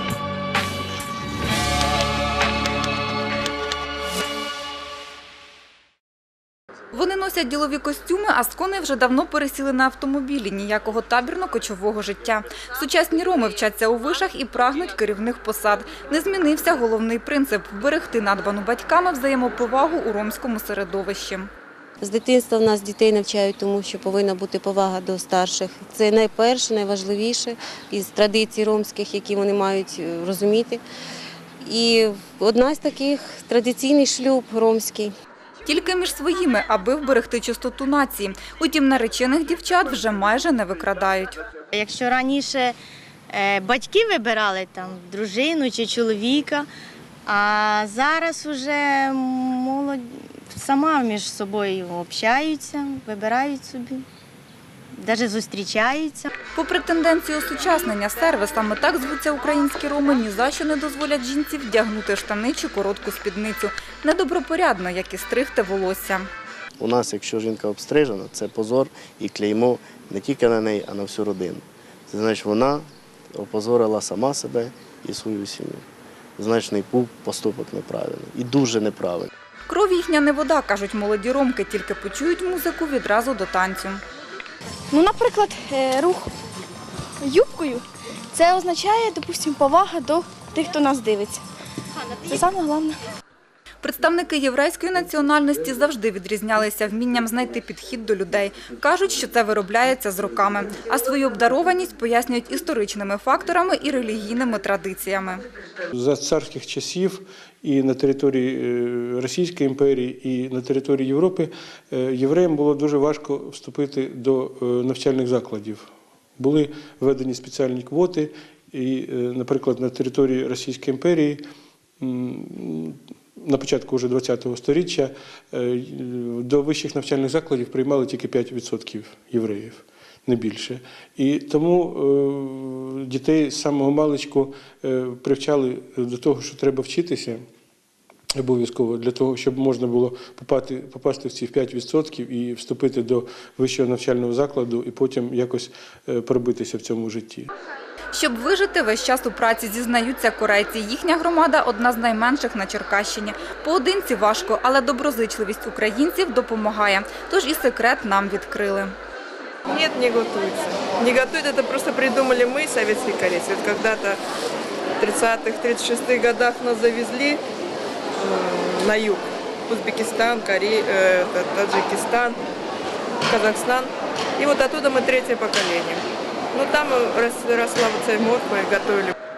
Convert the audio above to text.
Вони носять ділові костюми, а скони вже давно пересіли на автомобілі. Ніякого табірно-кочового життя. Сучасні роми вчаться у вишах і прагнуть керівних посад. Не змінився головний принцип – вберегти надбану батьками взаємоповагу у ромському середовищі. З дитинства в нас дітей навчають, тому що повинна бути повага до старших. Це найперше, найважливіше із традицій ромських, які вони мають е, розуміти. І одна з таких традиційний шлюб ромський. Тільки між своїми, аби вберегти чистоту нації. Утім, наречених дівчат вже майже не викрадають. Якщо раніше е, батьки вибирали там дружину чи чоловіка, а зараз вже молодь сама між собою общаються, вибирають собі, навіть зустрічаються. Попри тенденцію осучаснення серви, саме так звуться українські роми, ні за що не дозволять жінці вдягнути штани чи коротку спідницю. Недобропорядно, як і стригти волосся. У нас, якщо жінка обстрижена, це позор і клеймо не тільки на неї, а на всю родину. Це значить, вона опозорила сама себе і свою сім'ю. Значний був поступок неправильний і дуже неправильний. Кров їхня не вода, кажуть молоді ромки, тільки почують музику відразу до танцю. Ну, наприклад, е, рух юбкою це означає, допустимо, повага до тих, хто нас дивиться. Це саме головне. Представники єврейської національності завжди відрізнялися вмінням знайти підхід до людей. Кажуть, що це виробляється з роками, а свою обдарованість пояснюють історичними факторами і релігійними традиціями. За царських часів і на території е, Російської імперії, і на території Європи е, євреям було дуже важко вступити до е, навчальних закладів. Були введені спеціальні квоти, і, наприклад, на території Російської імперії на початку вже ХХ століття е, до вищих навчальних закладів приймали тільки 5% євреїв, не більше. І тому е, дітей з самого маличку е, привчали до того, що треба вчитися. Обов'язково для того, щоб можна було попасти в ці 5% і вступити до вищого навчального закладу, і потім якось пробитися в цьому житті. Щоб вижити весь час у праці, зізнаються корейці. Їхня громада одна з найменших на Черкащині. Поодинці важко, але доброзичливість українців допомагає. Тож і секрет нам відкрили. Ні, не готується. Не готують, це просто придумали ми, совєтські корейці. Коли-то в 30-х, 36-х годах нас завезли на юг. Узбекистан, Корей, э, Таджикистан, Казахстан. І вот оттуда ми третє поколение. Ну там рос- росла цей морква і готовили